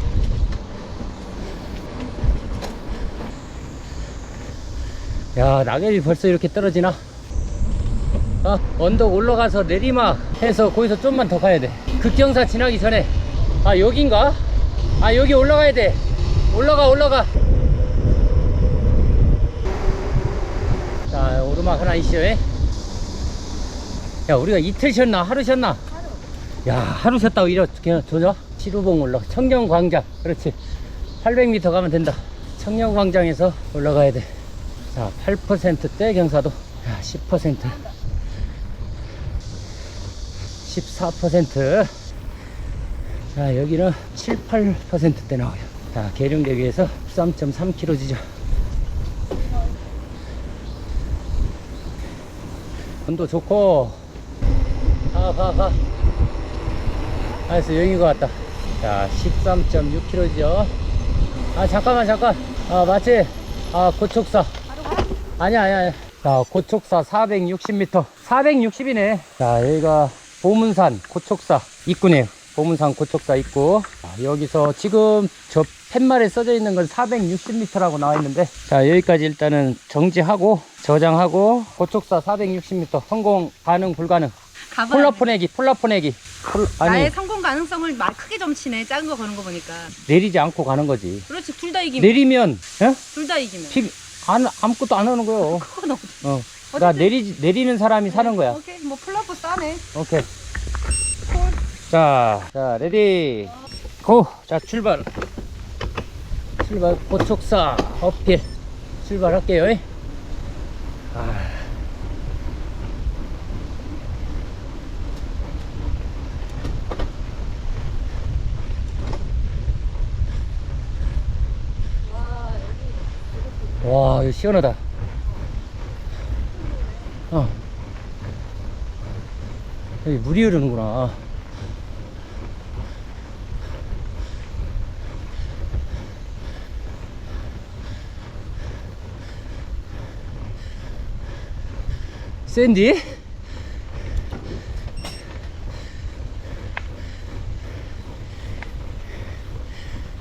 야 낙엽이 벌써 이렇게 떨어지나? 어, 언덕 올라가서 내리막 해서 거기서 좀만 더 가야 돼. 극경사 지나기 전에. 아 여긴가? 아 여기 올라가야 돼. 올라가 올라가. 자 오르막 하나 있어 야 우리가 이틀 쉬었나? 하루 쉬었나? 야 하루 쉬었다고 이렇게 조져 시루봉 올라 청년광장. 그렇지. 800m 가면 된다. 청년광장에서 올라가야 돼 자 8%대 경사도. 야, 10% 14%자 여기는 7, 8%대 나와요. 자 계룡대교에서 13.3km 지점 온도 좋고. 가 가 가 알았어 여기가 왔다. 자 13.6km죠. 아 잠깐만 잠깐. 아 맞지? 아 고척사 아니야 아니야 아니야 자 고척사 460m 460이네 자 여기가 보문산 고척사 입구네요 보문산 고척사 입구 자, 여기서 지금 저 팻말에 써져 있는 건 460m라고 나와 있는데 자 여기까지 일단은 정지하고 저장하고 고척사 460m 성공 가능 불가능 가봐야 폴라 포내기 폴라 포내기 폴- 아니 나의 성공 가능성을 막 크게 점치네. 작은 거 거는 거 보니까. 내리지 않고 가는 거지 그렇지. 둘 다 이기면. 내리면 예? 둘다 이기면. 피, 안, 아무것도 안 하는 거요 그건 없. 어. 나 어쨌든- 내리, 내리는 사람이 사는 거야 오케이. 뭐 플라포 싸네. 오케이 자, 자 레디 고! 자 출발 출발 고촉사 어필 출발할게요 아. 와 시원하다. 어. 여기 물이 흐르는구나. 샌디?